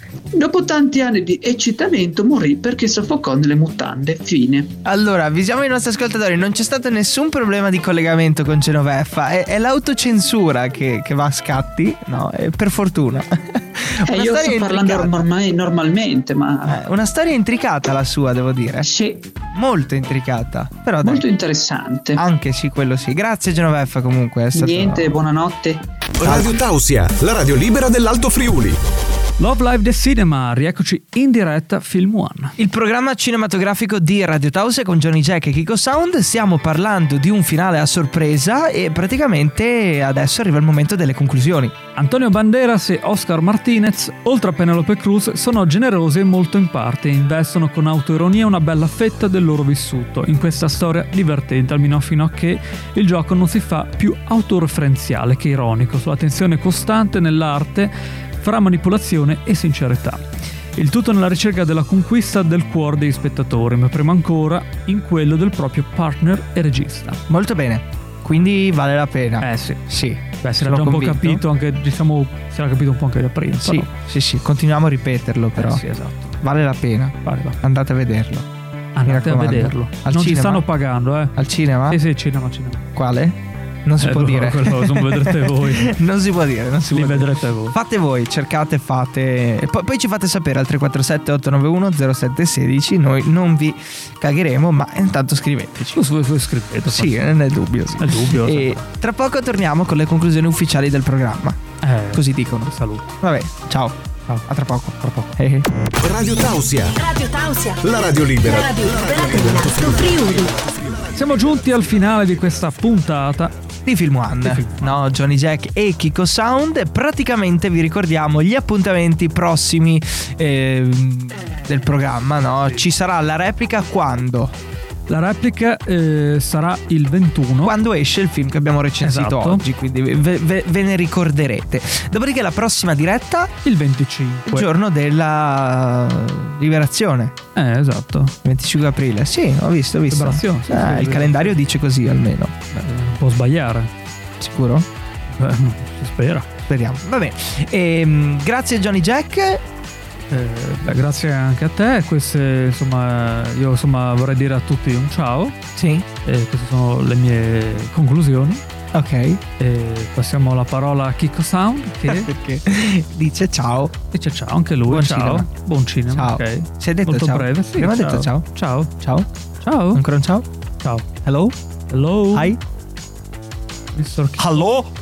Dopo tanti anni di eccitamento morì perché soffocò nelle mutande. Fine. Allora, avvisiamo i nostri ascoltatori, non c'è stato nessun problema di collegamento con Genoveffa, è, è l'autocensura che, che va a scatti, no? E per fortuna. Eh, Una io storia sto parlando intricata. ormai- normalmente, ma Eh, Una storia intricata la sua, devo dire. sì, Molto intricata. Però dai, molto interessante. anche sì, quello sì. Grazie Genoveffa comunque. È stato... Niente, buonanotte. Radio Tausia, la radio libera dell'Alto Friuli. Love Live The Cinema, rieccoci in diretta Film One. Il programma cinematografico di Radio Tause con Johnny Jack e Kiko Sound. Stiamo parlando di un finale a sorpresa e praticamente adesso arriva il momento delle conclusioni. Antonio Banderas e Oscar Martinez, oltre a Penelope Cruz, sono generosi e molto in parte e investono con autoironia una bella fetta del loro vissuto in questa storia divertente, almeno fino a che il gioco non si fa più autoreferenziale che ironico, sulla tensione costante nell'arte fra manipolazione e sincerità. Il tutto nella ricerca della conquista del cuore degli spettatori, ma prima ancora in quello del proprio partner e regista. Molto bene. Quindi vale la pena. Eh sì. Sì. Beh, si era sono già un convinto. po' capito, anche diciamo, si era capito un po' anche da prima. Sì, sì, sì, continuiamo a ripeterlo però. però. Eh sì, esatto. Vale la pena. Vale, va. Andate a vederlo. Mi Andate a raccomando. vederlo. Al non ci cinema? stanno pagando, eh. Al cinema? Sì, sì, cinema, cinema. Quale? Non si Eh, può lo- dire. quello lo vedrete voi. non si può dire, non si Li può dire. vedrete voi. Fate voi, cercate, fate. E poi, poi ci fate sapere al 347-891-0716. Noi non vi cagheremo, ma intanto scriveteci. Su, su, su, scrivete. Sì, non è dubbio. sì. È dubbio, E tra poco torniamo con le conclusioni ufficiali del programma. Eh, Così dicono. Saluto. Vabbè, ciao. Ciao. A tra poco. Tra poco. Eh, eh. Radio Tausia, Radio Tausia, la radio la libera. radio libera dell'Alto Friuli. Siamo giunti al finale di questa puntata. di Film One. No, Johnny Jack e Kiko Sound. Praticamente vi ricordiamo gli appuntamenti prossimi ehm, del programma, no? Ci sarà la replica quando? La replica eh, sarà il 21. Quando esce il film che abbiamo recensito Esatto. oggi, quindi ve, ve- ve ne ricorderete. Dopodiché la prossima diretta Il il 25. giorno della liberazione, Eh, esatto. 25 aprile. Sì, ho visto, ho visto. Liberazione, sì, Ah, sì, il sì. calendario dice così almeno. Eh, non può sbagliare. Sicuro? Eh, si spera. speriamo. Va bene. Ehm, grazie Johnny Jack. Eh, Beh, grazie anche a te. Queste, insomma, io insomma, vorrei dire a tutti un ciao. Sì. Eh, queste sono le mie conclusioni. Ok. Eh, passiamo la parola a Kiko Sound che Perché dice ciao. dice ciao anche lui. Buon ciao. cinema. Buon cinema. Ciao. ok. Si è detto Molto ciao? breve. Sì, Abbiamo detto ciao? Ciao. Ciao. Ciao. Ancora un ciao. Ciao. Hello. Hello. Hi. Mr. Kiko. Hello.